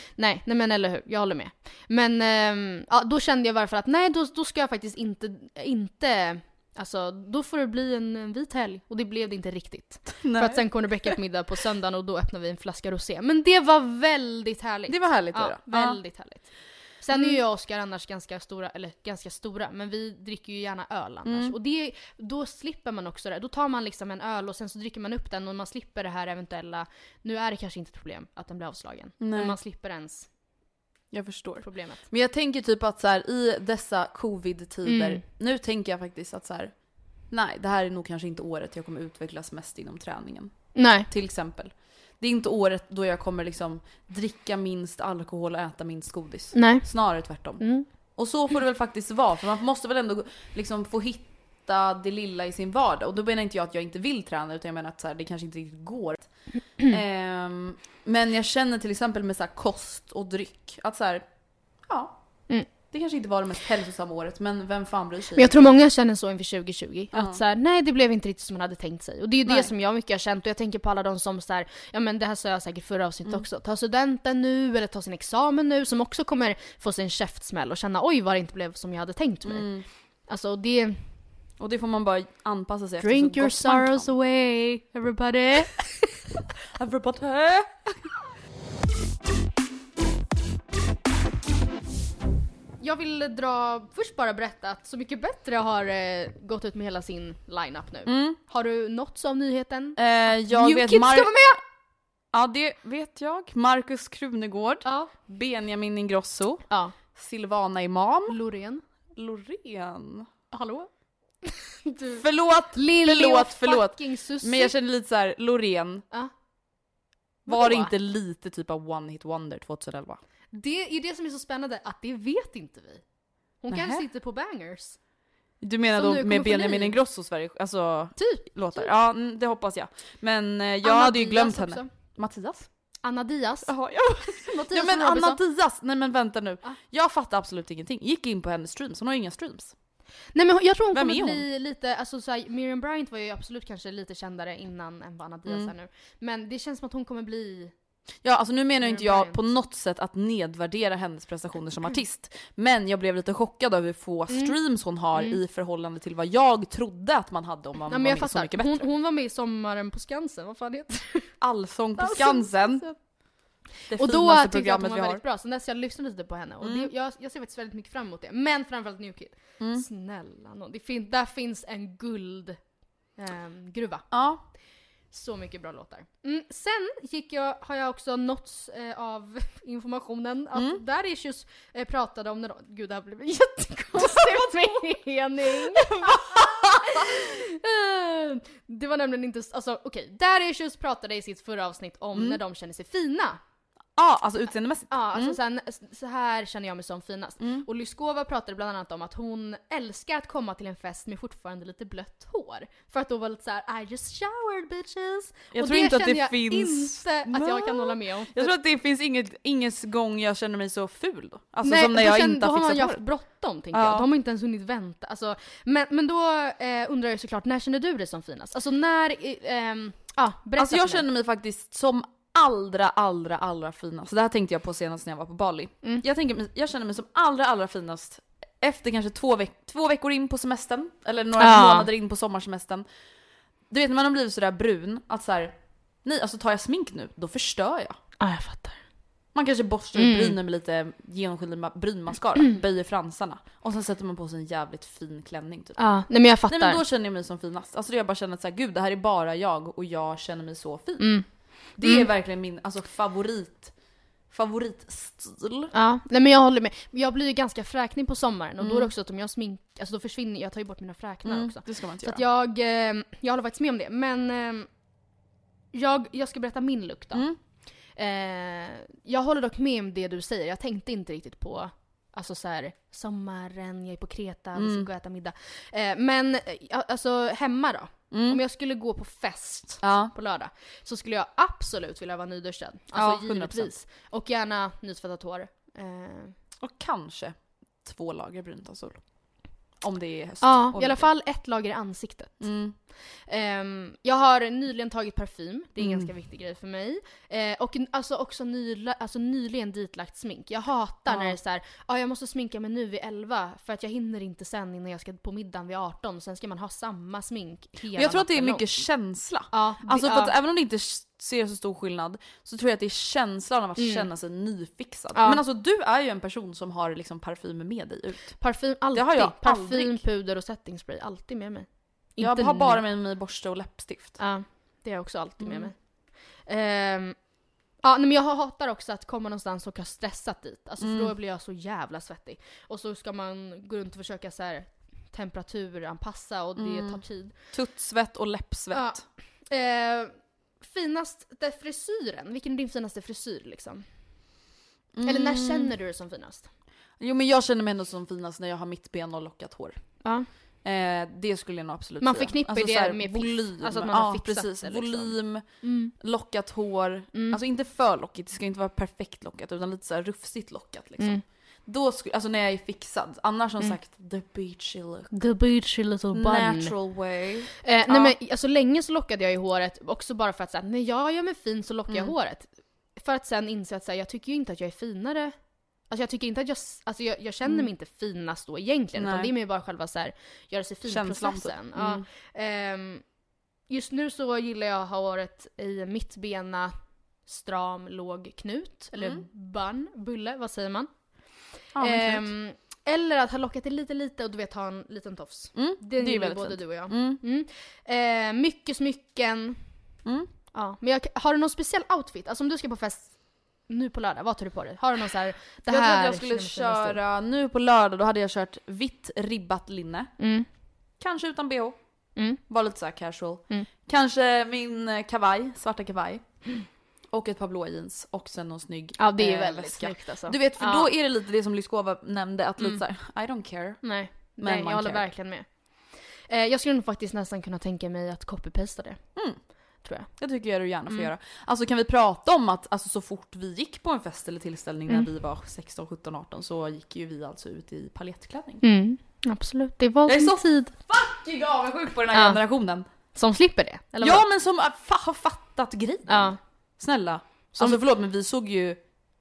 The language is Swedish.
Nej, nej men eller hur, jag håller med. Men ehm, ja, då kände jag varför att nej då, då ska jag faktiskt inte, inte, alltså då får det bli en, en vit helg. Och det blev det inte riktigt. För att sen kom Rebecca på middag på söndagen och då öppnade vi en flaska rosé. Men det var väldigt härligt. Det var härligt ja, då. väldigt härligt. Sen är ju jag och Oskar annars ganska stora, eller ganska stora, men vi dricker ju gärna öl annars. Och det, då slipper man också det. Då tar man liksom en öl och sen så dricker man upp den och man slipper det här eventuella, nu är det kanske inte ett problem att den blir avslagen. Nej. Men man slipper ens Jag förstår. problemet. Men jag tänker typ att så här, i dessa covid-tider, Mm. nu tänker jag faktiskt att så här, nej det här är nog kanske inte året jag kommer utvecklas mest inom träningen. Nej. Till exempel. Det är inte året då jag kommer liksom dricka minst alkohol och äta minst godis. Nej. Mm. Snarare tvärtom. Och så får det väl faktiskt vara för man måste väl ändå liksom få hitta det lilla i sin vardag. Och då menar inte jag att jag inte vill träna utan jag menar att så här, det kanske inte riktigt går. Ehm, men jag känner till exempel med så här, kost och dryck att så här, ja. Mm. Det kanske inte var det mest hälsosamma året men vem fan bryr sig? Men jag tror många känner så inför 2020. Ja. Att så här, nej det blev inte riktigt som man hade tänkt sig. Och det är ju det Nej. som jag mycket har känt och jag tänker på alla de som så här, ja men det här sa jag säkert förra avsnittet också. Ta studenten nu eller ta sin examen nu som också kommer få sin käftsmäll och känna oj vad det inte blev som jag hade tänkt mig. Alltså och det, Och det får man bara anpassa sig drink your efter så gott man sorrows away everybody. kan. Everybody. Jag vill dra, först bara berätta att Så Mycket Bättre har eh, gått ut med hela sin lineup nu. Har du nåtts av nyheten? Eh, jag New vet Kids Mar- ska vara med! Ja det vet jag. Markus Krunegård, Ja. Benjamin Ingrosso, Ja. Silvana Imam, Loreen. Loreen. Hallå? Du. Förlåt, förlåt, förlåt. fucking Susie. Men jag känner lite så här, Loreen, Ja. var det Vadå? inte lite typ av one hit wonder 2011? Det är det som är så spännande, att det vet inte vi. Hon Nähä. kanske sitter på bangers. Du menar Som nu då kommer med få Benjamin ny. Ingrosso Sverige, alltså Typ. låtar? Typ. Ja, mm, det hoppas jag. Men eh, jag Anna hade ju Diaz glömt henne. också. Mattias? Anna Diaz. Jaha, ja. Mattias ja men Robinson. Anna Diaz, nej men vänta nu. Ah. Jag fattar absolut ingenting. Gick in på hennes streams, hon har ju inga streams. Nej men jag tror hon Vem kommer är hon? bli lite, alltså så här, Miriam Bryant var ju absolut kanske lite kändare innan än vad Anna Diaz är nu. Men det känns som att hon kommer bli, Mm. Ja, alltså nu menar ju inte Miriam jag på något sätt att nedvärdera hennes prestationer som artist. Men jag blev lite chockad över hur få Mm. streams hon har i förhållande till vad jag trodde att man hade om man nej var men jag med Så Mycket fattar. Bättre. Hon, hon var med i Sommaren på Skansen, vad fan heter det? Alltså, Allsång på Skansen, det Och då finaste tyckte jag att hon programmet var vi har. Mm. väldigt bra, sen dess har jag lyssnat lite på henne och det, jag, jag ser faktiskt väldigt mycket fram emot det. Men framförallt New Kid. Snälla nån, det fin- där finns en guld ehm, gruva. Ja. Så mycket bra låtar. Mm, sen gick jag, har jag också nåtts eh, av informationen att Mm. Daricius eh, pratade om när de, gud det här blev en jättekonstig mening. Eh, det var nämligen inte, s- alltså okej, Daricius pratade i sitt förra avsnitt om Mm. när de känner sig fina. ja, alltså utseendemässigt. Ja, alltså Mm. så, här, så här känner jag mig som finast. Och Lyskova pratade bland annat om att hon älskar att komma till en fest med fortfarande lite blött hår. För att då var lite så här: I just showered bitches. Jag och tror inte att känner det jag finns- inte att jag Nej. kan hålla med om. Jag tror att det finns inget, inget gång jag känner mig så ful då. Alltså som när då jag känner- inte då har har man ju fixat haft håret. bråttom tänker Ja. jag. Då har man inte ens hunnit vänta. Alltså, men, men då eh, undrar jag såklart, när känner du dig som finast? Alltså när, eh, ehm, ja berätta Alltså för jag mig. känner mig faktiskt som allra, allra, allra finast. Mm. Det här tänkte jag på senast när jag var på Bali. Jag, tänker, mig- jag känner mig som allra, allra finast efter kanske två, veck- två veckor in på semestern, eller några Ja. månader in på sommarsemestern. Du vet när man har blivit sådär brun, att såhär, nej alltså tar jag smink nu, då förstör jag. Ja jag fattar. Man kanske borstar ut brynen med lite genomskinlig ma- brynmascara, böjer fransarna. Och sen sätter man på sig en jävligt fin klänning typ. Ja, nej men jag fattar. Nej men då känner jag mig som finast. Alltså då jag bara känner att så här, gud det här är bara jag och jag känner mig så fin. Mm. Det är verkligen min alltså, favorit, favoritstil. Ja, nej men jag håller med. Jag blir ju ganska fräknig på sommaren och då är det också att om jag smink, alltså då försvinner, jag tar ju bort mina fräknar också. Det ska man inte Så göra. att jag, eh, jag håller faktiskt med om det. Men eh, jag, jag ska berätta min look då. Mm. Eh, jag håller dock med om det du säger, jag tänkte inte riktigt på Alltså så här, Mm. sommaren, jag är på Kreta, vi ska gå och äta middag. Eh, men eh, ja, alltså hemma då? Om jag skulle gå på fest Mm. Ja. på lördag så skulle jag absolut vilja vara nyduschad. Alltså Ja, 100%. givetvis. Och gärna nytvättat hår. Eh, Och kanske två lager brunt av sol. Om det är höst. ja, och i alla vinter. fall ett lager i ansiktet. Mm. Ehm, jag har nyligen tagit parfym, det är Mm. en ganska viktig grej för mig. Eh, och n- alltså också nyla, alltså nyligen ditlagt smink. Jag hatar när det är såhär, ah, jag måste sminka mig nu vid 11 för att jag hinner inte sen innan jag ska på middagen vid 18. Sen ska man ha samma smink hela Jag tror att det är natten lång. mycket känsla. Ja, det- Alltså för att ja. även om det inte s- ser så stor skillnad så tror jag att det är känslan av att känna sig nyfixad. Mm. Ja. Men alltså du är ju en person som har liksom parfym med dig ut. Parfym, alltid. Det har jag parfym, aldrig. puder och setting spray, alltid med mig. Jag Inte har nu. bara med mig borste och läppstift. Ja, det har jag också alltid med mig. Ehm, ja, nej, men jag hatar också att komma någonstans och ha stressat dit. Alltså, För då blir jag så jävla svettig. Och så ska man gå runt och försöka så här, temperaturanpassa och det tar tid. Tuttsvett och läppsvett. Ehm, finaste frisyren, vilken är din finaste frisyr liksom? Eller när känner du dig som finast? Jo men jag känner mig ändå som finast när jag har mitt ben och lockat hår. Ja. Eh, det skulle jag nog absolut Man säga. Alltså förknippar ju det så här, med fix. volym. Alltså att man har ja, fixat precis. det, liksom. Mm. Volym, lockat hår. Alltså inte för lockigt, det ska inte vara perfekt lockat utan lite så här rufsigt lockat liksom. Mm. Då skulle, alltså när jag är fixad. Annars som sagt, the beachy look. The beachy little Natural way. Eh, nej men alltså länge så lockade jag i håret, också bara för att säga när jag gör mig fin så lockar Mm. jag håret. För att sen inse att så här, jag tycker ju inte att jag är finare. Alltså jag tycker inte att jag, s- alltså jag, jag känner mig inte finast då egentligen. Utan Mm. Nej. det är mer bara själva så här, göra sig Känslan, fin-processen. typ. Ja. Mm. Ehm, just nu så gillar jag att ha håret i mittbena, stram, låg knut. Eller bun, bulle, vad säger man? Mm. Ja, men Ehm, fint. eller att ha lockat det lite lite och du vet ha en liten tofs. Mm, det är Det gillar ju väldigt både fint. du och jag. Mm. Mm. Eh, mycket smycken. Mm. Ja, men jag, har du någon speciell outfit? Alltså om du ska på fest nu på lördag, vad tar du på dig? Har du någon så här, det jag här trodde jag skulle känner jag mig stor. köra, nu på lördag då hade jag kört vitt ribbat linne. Mm. Kanske utan bh. Mm. Var lite såhär casual. Mm. Kanske min eh, kavaj, svarta kavaj. Och ett par blå jeans och sen någon snygg Ja det är eh, väldigt väska. snyggt alltså. Du vet för ja. Mm. då är det lite det som Lyskova nämnde att lite såhär I don't care. Nej, Men nej man jag håller care. verkligen med. Eh, jag skulle nog faktiskt nästan kunna tänka mig att copy-pasta det. Mm. Tror jag. Jag tycker du gärna Mm. får göra. Alltså kan vi prata om att alltså, så fort vi gick på en fest eller tillställning Mm. när vi var 16, 17, 18 så gick ju vi alltså ut i paljettklänning. Absolut, det var Jag är en så Mm. tid fucking avundsjuk på den här Ja. generationen. som slipper det. Eller Ja vad? men som äh, fa- har fattat grejen. ja. Snälla. Som- Alltså förlåt men vi såg ju